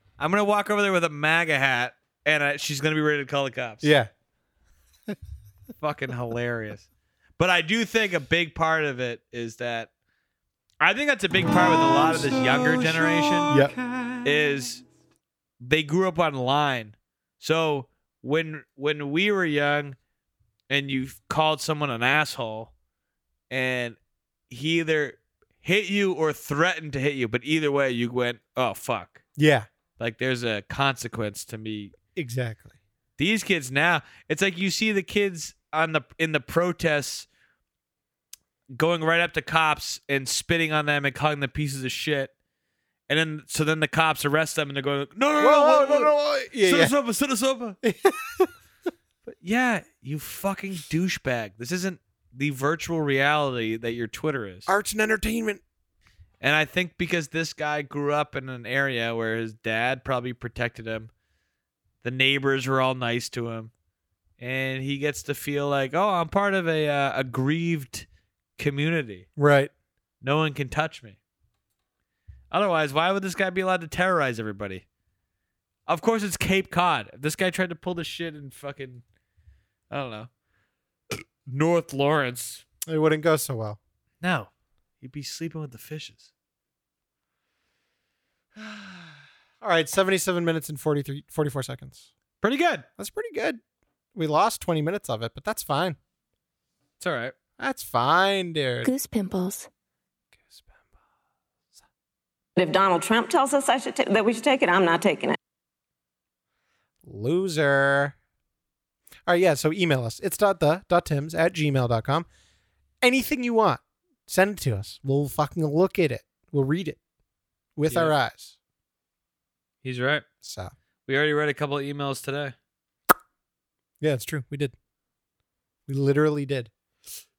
I'm gonna walk over there with a MAGA hat, and I, she's gonna be ready to call the cops. Yeah. fucking hilarious. But I do think a big part of it is that I think that's a big part with a lot of this younger generation Yep. is they grew up online. So when when we were young, and you called someone an asshole, and he either hit you or threatened to hit you, but either way, you went, "Oh fuck." Yeah. Like there's a consequence to me. Exactly. These kids now, it's like you see the kids on the in the protests going right up to cops and spitting on them and calling them pieces of shit. And then so then the cops arrest them and they're going, No, no, no, no, Oh, no, no, no. Yeah, sit yeah. us up, sit us up. but yeah, you fucking douchebag. This isn't the virtual reality that your Twitter is. Arts and entertainment. And I think because this guy grew up in an area where his dad probably protected him, the neighbors were all nice to him, and he gets to feel like, oh, I'm part of a uh, aggrieved community. Right. No one can touch me. Otherwise, why would this guy be allowed to terrorize everybody? Of course, it's Cape Cod. If this guy tried to pull this shit in fucking, I don't know, North Lawrence. It wouldn't go so well. No, he'd be sleeping with the fishes. All right. 77 minutes and 43, 44 seconds. Pretty good. That's pretty good. We lost 20 minutes of it, but that's fine. It's all right. That's fine, dude. Goose pimples. If Donald Trump tells us I should ta- that we should take it, I'm not taking it. Loser. All right, yeah, so email us. It's dot the dot tims at gmail.com. Anything you want, send it to us. We'll fucking look at it. We'll read it with Yeah. our eyes. He's right. So We already read a couple of emails today. yeah, it's true. We did. We literally did.